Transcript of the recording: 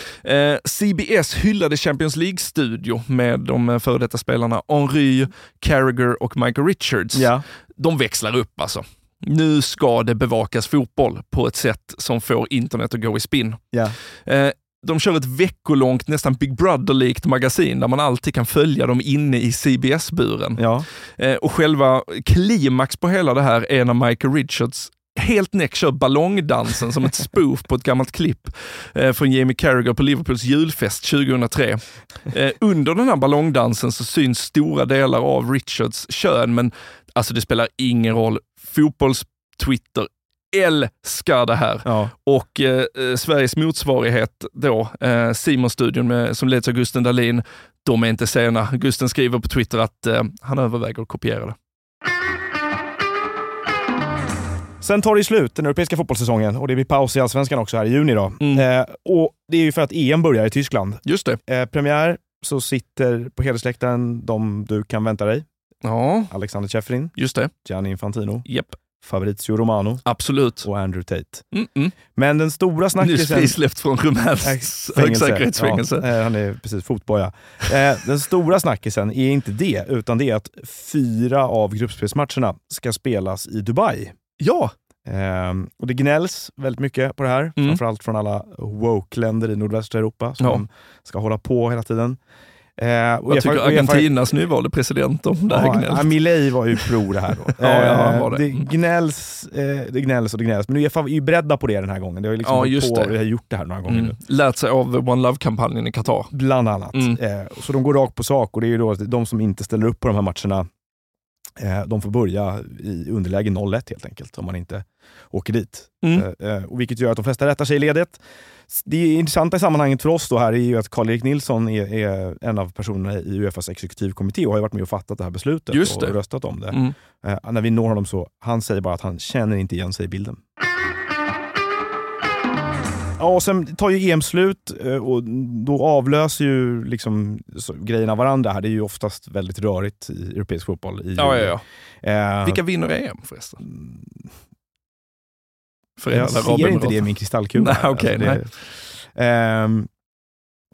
Eh, CBS hyllade Champions League-studio med de eh, före detta spelarna Henry, Carragher och Michael Richards Ja. de växlar upp alltså. Nu ska det bevakas fotboll på ett sätt som får internet att gå i spinn. Ja. Eh, de kör ett veckolångt, nästan Big Brother-likt magasin där man alltid kan följa dem inne i CBS-buren. ja. Eh, och själva klimax på hela det här är när Michael Richards helt näck kör ballongdansen som ett spoof på ett gammalt klipp eh, från Jamie Carragher på Liverpools julfest 2003. Eh, under den här ballongdansen så syns stora delar av Richards kön, men alltså det spelar ingen roll. Fotbolls-Twitter älskar det här. ja. Och eh, eh, Sveriges motsvarighet då, eh, Simon-studion med, som leds av Gusten Dahlin, de är inte sena. Gusten skriver på Twitter att eh, han överväger att kopiera det. Sen tar det ju slut, den europeiska fotbollssäsongen. Och det blir paus i Allsvenskan också här i juni. Då. Mm. Eh, och Det är ju för att EM börjar i Tyskland. Just det. Eh, premiär så sitter på hedersläktaren de du kan vänta dig. Ja, Alexander Cheferin, just det. Gianni Infantino, Japp, Fabrizio Romano absolut. och Andrew Tate. Mm -mm. Men den stora Nyss snackisen... frisläppt från rumänskt högsäkerhetsfängelse. Ja, eh, han är precis fotboja. Eh, Den stora snackisen är inte det, utan det är att fyra av gruppspelsmatcherna ska spelas i Dubai. Ja, Ehm, och Det gnälls väldigt mycket på det här, Mm. framförallt från alla woke-länder i nordvästra Europa som Ja. de ska hålla på hela tiden. Eh, jag tycker Argentinas nyvalde president om det här Ja, gnället. Milei var ju pro det här då. Ja, ja, han Eh, var det. Mm. gnälls, eh, det gnälls och det gnälls, men Uefa är ju beredda på det den här gången. Det har ju liksom Ja, hållit just på, det. Vi har gjort det här några gånger nu. Mm. Lät sig av One Love-kampanjen i Qatar. Bland annat. Mm. Eh, så de går rakt på sak och det är ju då att de som inte ställer upp på de här matcherna, eh, de får börja i underläge 0-1 helt enkelt, om man inte åker dit. Mm. Eh, eh, och vilket gör att de flesta rättar sig i ledet. S- Det intressanta i sammanhanget för oss då här är ju att Karl-Erik Nilsson är, är en av personerna i Uefas exekutivkommitté och har ju varit med och fattat det här beslutet Just och det. röstat om det. Mm. Eh, när vi når honom så, han säger bara att han känner inte igen sig i bilden. Ja, och sen tar ju EM slut eh, och då avlöser ju liksom så, grejerna varandra. här. Det är ju oftast väldigt rörigt i europeisk fotboll. I Ja, ja, ja. Eh, Vilka vinner EM förresten? Förenade jag ser Arabemiraten. inte det i min kristallkula. Nej, okej, det- ehm,